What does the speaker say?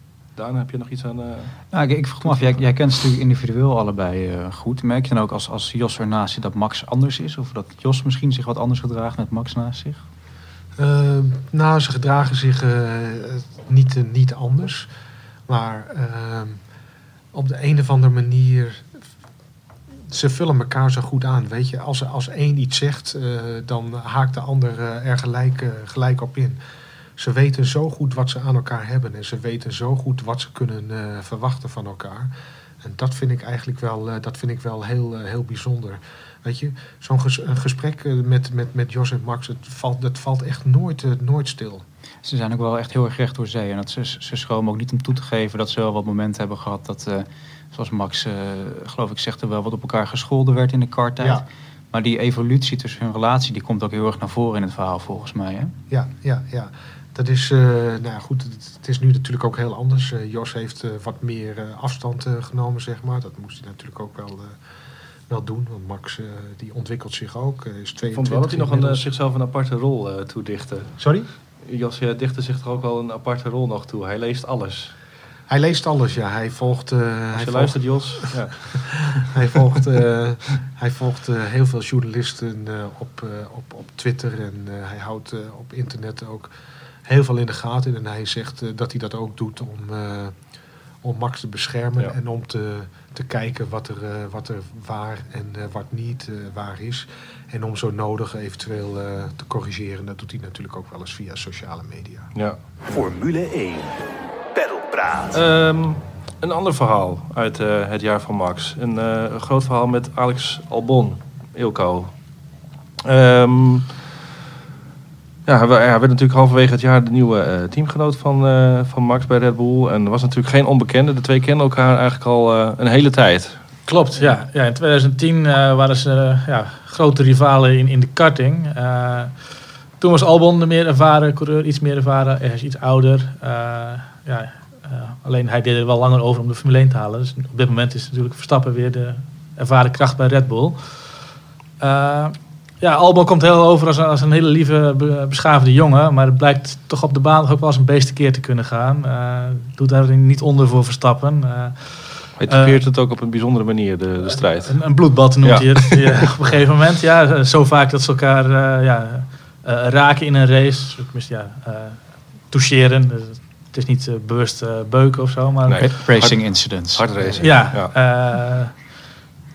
Daan, heb je nog iets aan... eh, Nou, ik, ik vroeg me af, jij, jij kent ze natuurlijk individueel allebei eh, goed. Merk je dan ook als, als Jos ernaast zit dat Max anders is? Of dat Jos misschien zich wat anders gedraagt met Max naast zich? Uh, nou, ze gedragen zich eh, niet, niet anders. Maar ehm, op de een of andere manier. Ze vullen elkaar zo goed aan. Weet je, als, als één iets zegt, eh, dan haakt de ander er gelijk, gelijk op in. Ze weten zo goed wat ze aan elkaar hebben. En ze weten zo goed wat ze kunnen eh, verwachten van elkaar. En dat vind ik eigenlijk wel, eh, dat vind ik wel heel, eh, heel bijzonder. Weet je, zo'n ges- gesprek met, met, met Jos en Max, het valt, dat valt echt nooit, nooit stil. Ze zijn ook wel echt heel erg recht door zee. En dat ze, ze schromen ook niet om toe te geven dat ze wel wat momenten hebben gehad dat, zoals Max, geloof ik, zegt er wel wat op elkaar gescholden werd in de karttijd. Ja. Maar die evolutie tussen hun relatie, die komt ook heel erg naar voren in het verhaal volgens mij. Hè? Ja, ja, ja. Dat is, eh, nou ja, goed, het, is nu natuurlijk ook heel anders. Eh, Jos heeft eh, wat meer afstand genomen, zeg maar. Dat moest hij natuurlijk ook wel, wel doen. Want Max, die ontwikkelt zich ook. is 22 Ik vond wel dat hij nog een, zichzelf een aparte rol toedichtte. Sorry? Jos dichtte zich toch ook wel een aparte rol nog toe. Hij leest alles. Hij leest alles, ja. Hij volgt, Als hij volgt, luistert, Jos. Ja. hij volgt, hij volgt heel veel journalisten op, op, op Twitter. En hij houdt op internet ook heel veel in de gaten. En hij zegt eh, dat hij dat ook doet om, eh, om Max te beschermen. Ja. En om te, te kijken wat er, eh, wat er waar en eh, wat niet eh, waar is. En om zo nodig eventueel eh, te corrigeren. Dat doet hij natuurlijk ook wel eens via sociale media. ja. Formule 1. Peddelpraat. Ehm, een ander verhaal uit eh, het jaar van Max. Een eh, groot verhaal met Alex Albon, Ilko. Ehm, ja, wa- hij werd natuurlijk halverwege het jaar de nieuwe eh, teamgenoot van, eh, van Max bij Red Bull. En was natuurlijk geen onbekende. De twee kenden elkaar eigenlijk al eh, een hele tijd. Klopt, ja. ja in 2010 eh, waren ze ja, grote rivalen in, in de karting. Toen was Albon de meer ervaren coureur, iets meer ervaren. Hij is iets ouder. Ja, alleen hij deed er wel langer over om de Formule 1 te halen. Dus op dit moment is natuurlijk Verstappen weer de ervaren kracht bij Red Bull. Eh, ja, Albon komt heel over als een, als een hele lieve, be- beschaafde jongen. Maar het blijkt toch op de baan ook wel eens een beestenkeer te kunnen gaan. Eh doet daar niet onder voor Verstappen. Eh, Hij typeert het ook op een bijzondere manier, de, de strijd. een, een bloedbad noemt Ja. hij het ja, op een gegeven moment. Ja, zo vaak dat ze elkaar eh, ja, eh, raken in een race. Ja, eh, toucheren. Dus het is niet eh, bewust eh, beuken of zo. Maar Nee. Racing incidents. Hard racing. ja, ja.